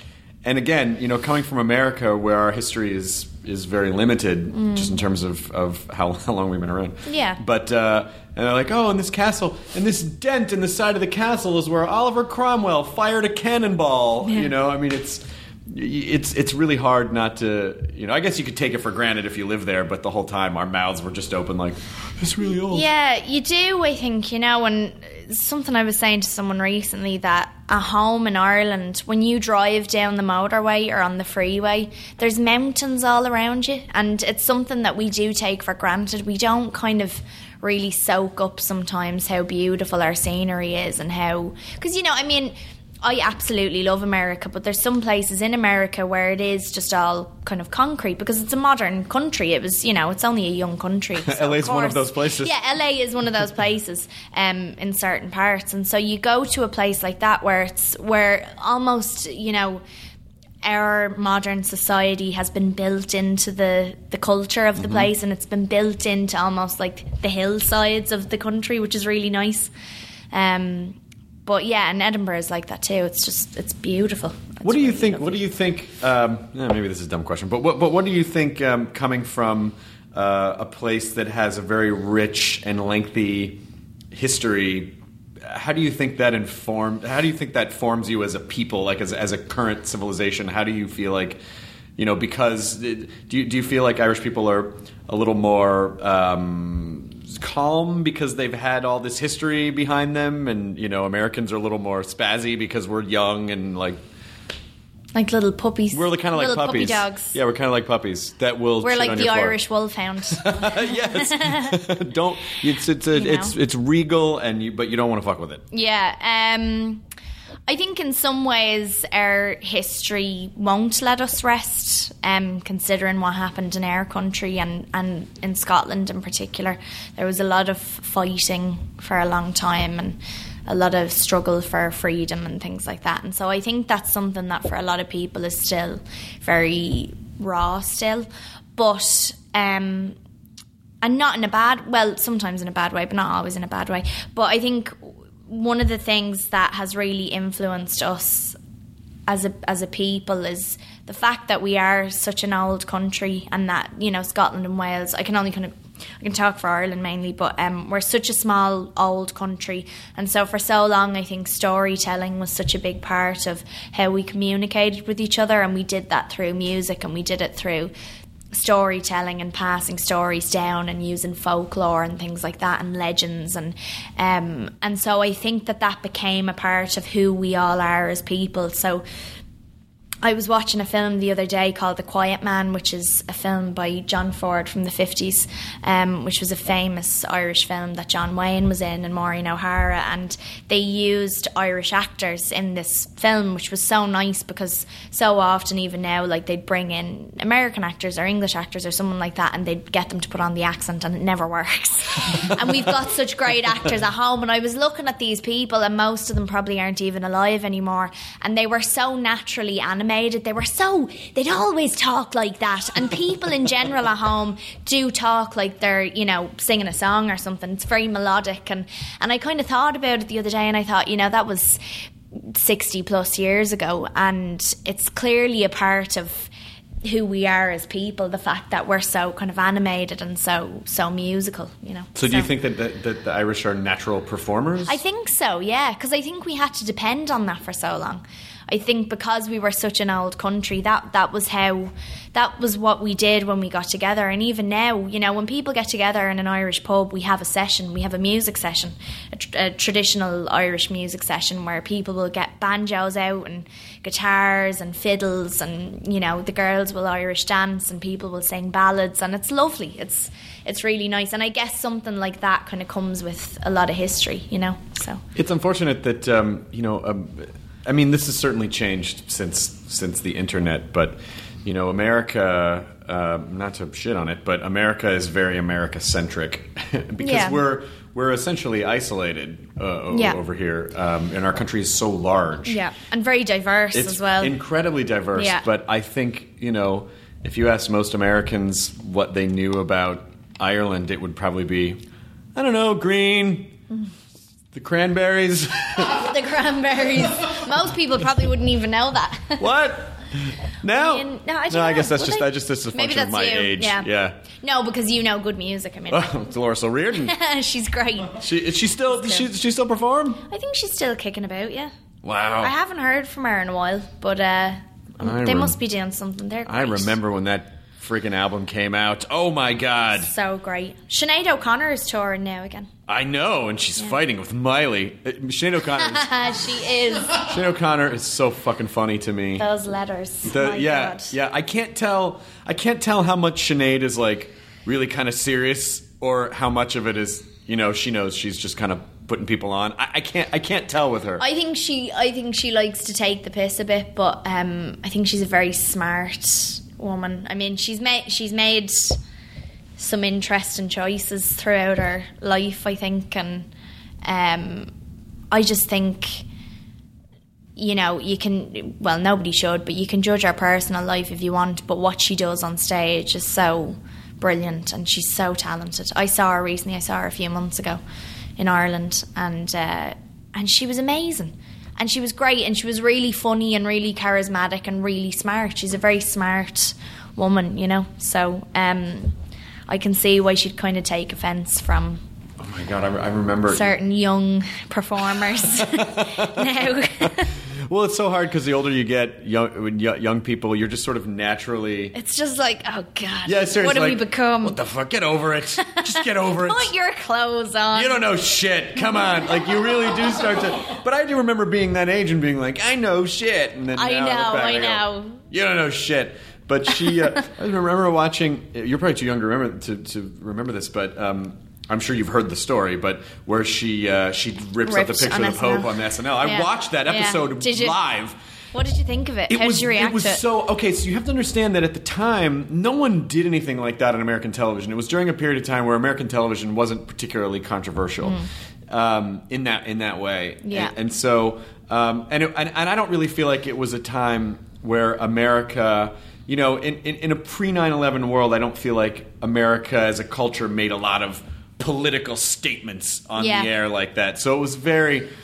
and again you know coming from america where our history is is very limited just in terms of of how, how long we've been around Mm. Yeah. but uh and they're like, oh, and this castle, and this dent in the side of the castle is where Oliver Cromwell fired a cannonball. You know, I mean, it's y- it's it's really hard not to. You know, I guess you could take it for granted if you live there, but the whole time our mouths were just open, like it's really old. Yeah, you do, I think, you know, and it's something I was saying to someone recently that at home in Ireland, when you drive down the motorway or on the freeway, there's mountains all around you. And it's something that we do take for granted. We don't kind of really soak up sometimes how beautiful our scenery is and how. Because, you know, I mean. I absolutely love America, but there's some places in America where it is just all kind of concrete because it's a modern country. It was, you know, it's only a young country. so LA is one of course. those places. Yeah, yeah, LA is one of those places um, in certain parts, and so you go to a place like that where it's where almost you know our modern society has been built into the the culture of the Mm-hmm. place, and it's been built into almost like the hillsides of the country, which is really nice. Um, but yeah, and Edinburgh is like that too. It's just it's beautiful. What do you think? What do you think? Um, eh, maybe this is a dumb question, but what, but what do you think um, coming from uh, a place that has a very rich and lengthy history? How do you think that inform? How do you think that forms you as a people, like as as a current civilization? How do you feel like, you know, because it- do you, do you feel like Irish people are a little more um, calm because they've had all this history behind them, and you know, Americans are a little more spazzy because we're young and like Like little puppies. we're kind of like little puppies. puppy dogs. Yeah, we're kind of like puppies that will. We're shit like on the your floor. Irish wolfhound. yes. don't. It's it's a, You know? it's it's regal and you, but you don't want to fuck with it. Yeah. Um, I I think in some ways our history won't let us rest, um, considering what happened in our country and, and in Scotland in particular. There was a lot of fighting for a long time and a lot of struggle for freedom and things like that. And so I think that's something that for a lot of people is still very raw still. But um, and not in a bad well sometimes in a bad way but not always in a bad way but i think one of the things that has really influenced us as a as a people is the fact that we are such an old country and that you know scotland and wales i can only kind of I can talk for Ireland mainly, but um, we're such a small, old country. And so, for so long, I think storytelling was such a big part of how we communicated with each other. And we did that through music and we did it through storytelling and passing stories down and using folklore and things like that and legends and um and so I think that that became a part of who we all are as people so I was watching a film the other day called The Quiet Man, which is a film by John Ford from the 50s, um, which was a famous Irish film that John Wayne was in and Maureen O'Hara. And they used Irish actors in this film, which was so nice because so often, even now, like they'd bring in American actors or English actors or someone like that and they'd get them to put on the accent and it never works. and we've got such great actors at home. And I was looking at these people, and most of them probably aren't even alive anymore. And they were so naturally animated animated. They were so they'd always talk like that, and people in general at home do talk like they're you know singing a song or something. It's very melodic, and and I kind of thought about it the other day, and I thought you know that was sixty plus years ago, and it's clearly a part of who we are as people the fact that we're so kind of animated and so so musical you know So, do you think that, that, that the Irish are natural performers? I think so, yeah, because I think we had to depend on that for so long. I think because we were such an old country, that that was how, that was what we did when we got together. And even now, you know, when people get together in an Irish pub, we have a session, we have a music session, a, tr- a traditional Irish music session where people will get banjos out and guitars and fiddles, and you know, the girls will Irish dance and people will sing ballads, and it's lovely. It's it's really nice, and I guess something like that kind of comes with a lot of history, you know. So. It's unfortunate that um, you know. Um, I mean, this has certainly changed since since the internet, but you know, America. Uh, not to shit on it, but America is very America centric because Yeah. we're we're essentially isolated uh, o- Yeah. over here, um, and our country is so large. Yeah, and very diverse it's as well. incredibly diverse. Yeah. But I think you know, if you ask most Americans what they knew about Ireland, it would probably be, I don't know, green, the cranberries. the cranberries. Most people probably wouldn't even know that. What? No. I mean, no, I don't know. guess that's Would just I? I just this is a Maybe function of that's my you. age. Yeah. yeah. Oh, no, because you know good music. I mean, Dolores O'Riordan. she's great. she is she still That's she, good. she still perform? I think she's still kicking about. Yeah, Wow. I haven't heard from her in a while, but uh, Oh. I they rem- must be doing something. They're I great. remember when that freaking album came out. Oh my god. So great. Sinead O'Connor is touring now again. I know, and she's fighting with Miley. Uh, Sinead O'Connor is, Ah, she is. Sinead O'Connor is so fucking funny to me. Those letters. The- Oh My yeah, God. yeah. I can't tell. I can't tell how much Sinead is like really kind of serious, or how much of it is you know she knows she's just kind of putting people on. I, I can't. I can't tell with her. I think she I think she likes to take the piss a bit, but um, I think she's a very smart woman. I mean, she's made she's made some interesting choices throughout her life, I think, and um, I just think you know you can well nobody should, but you can judge her personal life if you want. But what she does on stage is so brilliant, and she's so talented. I saw her recently. I saw her a few months ago in Ireland, and uh, and she was amazing. And she was great, and she was really funny and really charismatic and really smart. She's a very smart woman, you know. So um, I can see why she'd kind of take offence from oh my god, I, re- I remember. certain young performers now. Well, it's so hard because the older you get, young, when yo- young people, you're just sort of naturally. it's just like, oh god, Yeah, seriously. what have like, we become? What the fuck? Get over it. Just get over it. Put your clothes on. You don't know shit. Come on. Like you really do start to. But I do remember being that age and being like, I know shit. And then I now look know, back I and go, know. You don't know shit. But she. Uh, I remember watching. You're probably too young to remember to, to remember this, but. Um, I'm sure you've heard the story, but where she uh, she rips up the Rips picture on of the Pope SNL. on SNL. I Yeah. watched that Yeah. episode Did you- live. What did you think of it? It How was did you react it was to it? so okay. So you have to understand that at the time, no one did anything like that on American television. It was during a period of time where American television wasn't particularly controversial um, in that in that way. Mm. Yeah. and, and so um, and, it, and and I don't really feel like it was a time where America. You know, in, in, in a pre 9 11 world, I don't feel like America as a culture made a lot of political statements on Yeah. the air like that. So it was very